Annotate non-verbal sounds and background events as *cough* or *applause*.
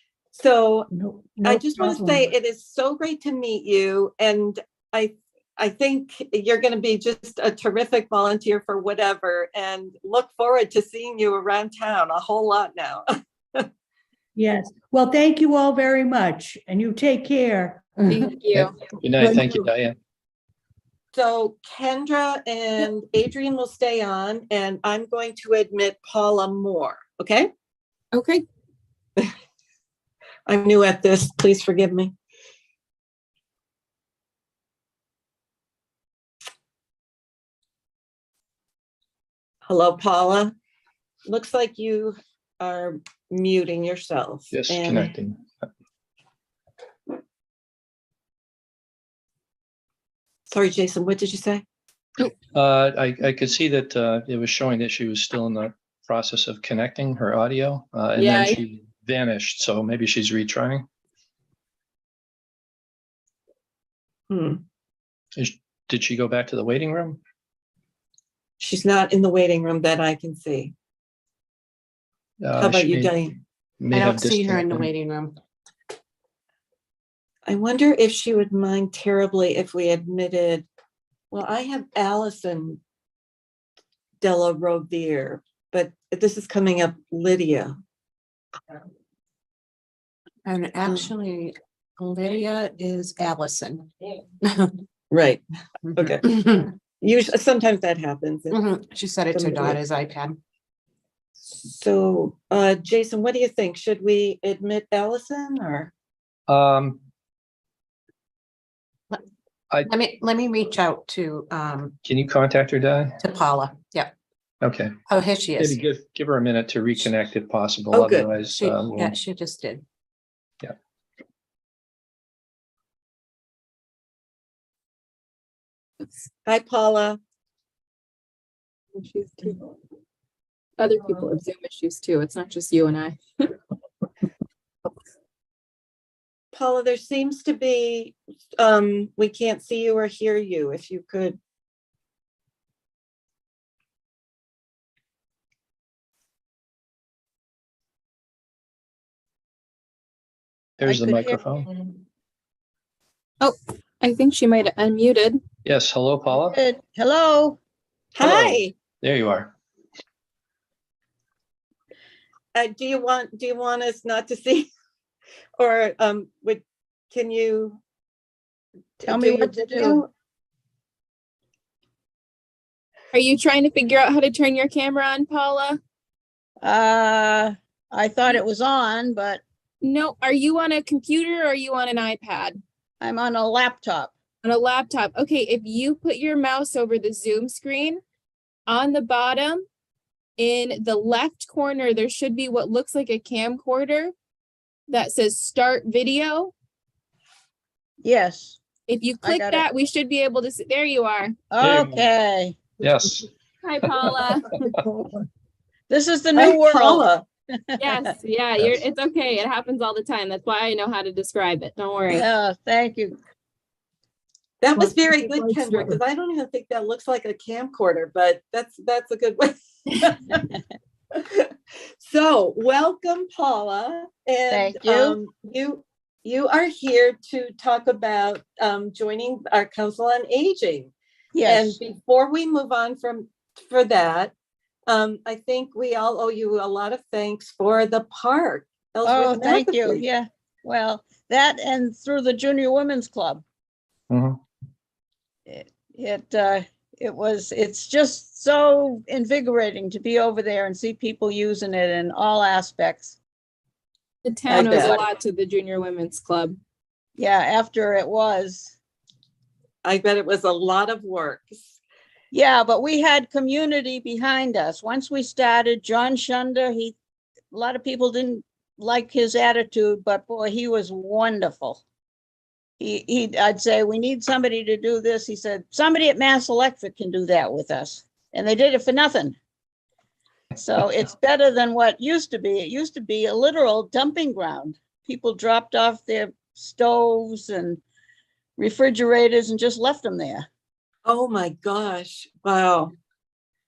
So No, I no just want to problem. say it is so great to meet you and I, I think you're going to be just a terrific volunteer for whatever and look forward to seeing you around town a whole lot now. Yes, well, thank you all very much, and you take care. Mm. *laughs* Thank you. Good night. Thank you, Diane. So Kendra and Adrian will stay on and I'm going to admit Paula Moore, okay? Okay. *laughs* I'm new at this, please forgive me. Hello Paula, looks like you are muting yourself. Yes, and- connecting. Sorry, Jason, what did you say? Uh, I, I could see that, uh, it was showing that she was still in the process of connecting her audio, uh, and Yeah, then I- she vanished. So maybe she's retrying. Hmm, Did she go back to the waiting room? she's not in the waiting room that I can see. Uh, How about she you, may- Diane? may I have don't see her in the disconnected. waiting room. I wonder if she would mind terribly if we admitted, well, I have Allison Della Rovere, but this is coming up Lydia. And actually, Lydia is Allison. *clears throat* Right. Okay. Mm-hmm. Usually, Mm-hmm. sometimes that happens. Mhm. She said it to Donna's iPad. So, uh, Jason, what do you think? Should we admit Allison or? Um, Let me, let me reach out to, um, can you contact her, Di? to Paula. Yeah. Okay, Oh, here she maybe is. give, give her a minute to reconnect if possible. Oh, good. Otherwise, She, uh, we'll- yeah, she just did. Hi, Paula. issues too. Other people have Zoom issues too. It's not just you and I. Paula, there seems to be, um, we can't see you or hear you. If you could there's the could hear- microphone. I think she might have unmuted. Yes, hello, Paula. Good. Hello. Oh. Hello. Hi, There you are. uh, do you want, do you want us not to see? *laughs* Or, um, would, can you? Tell do me your what to do. video? Are you trying to figure out how to turn your camera on, Paula? Uh, I thought it was on, but No, are you on a computer or are you on an iPad? I'm on a laptop. On a laptop? Okay, if you put your mouse over the Zoom screen on the bottom, in the left corner, there should be what looks like a camcorder that says start video. Yes. If you I click got it. that, we should be able to see. There you are. There you go. Okay. *laughs* Yes. *laughs* Hi, Paula. This is the Hi, new world. Paula. yes yeah you're Yes. it's okay it happens all the time that's why i know how to describe it don't *laughs* worry Yeah, thank you. That was Like, very it good, looks Kendra, because I don't even think that looks like a camcorder, but that's, that's a good way. *laughs* So, welcome Paula and Thank you. um, you, you are here to talk about um, joining our Council on Aging. And Yes. before we move on from, for that, um, I think we all owe you a lot of thanks for the park. Oh, Ellsworth thank you. Magazine. Yeah. Well, that and through the Junior Women's Club. Mhm. It, uh, it was, it's just so invigorating to be over there and see people using it in all aspects. the town owes a bet. lot to the junior women's club Yeah, after it was. I bet it was a lot of work. Yeah, but we had community behind us. Once we started, John Shunder, he, a lot of people didn't like his attitude, but boy, he was wonderful. He, he, I'd say, we need somebody to do this. He said, somebody at Mass Electric can do that with us. And they did it for nothing. So it's better than what used to be. It used to be a literal dumping ground. People dropped off their stoves and refrigerators and just left them there. Oh, my gosh. Wow.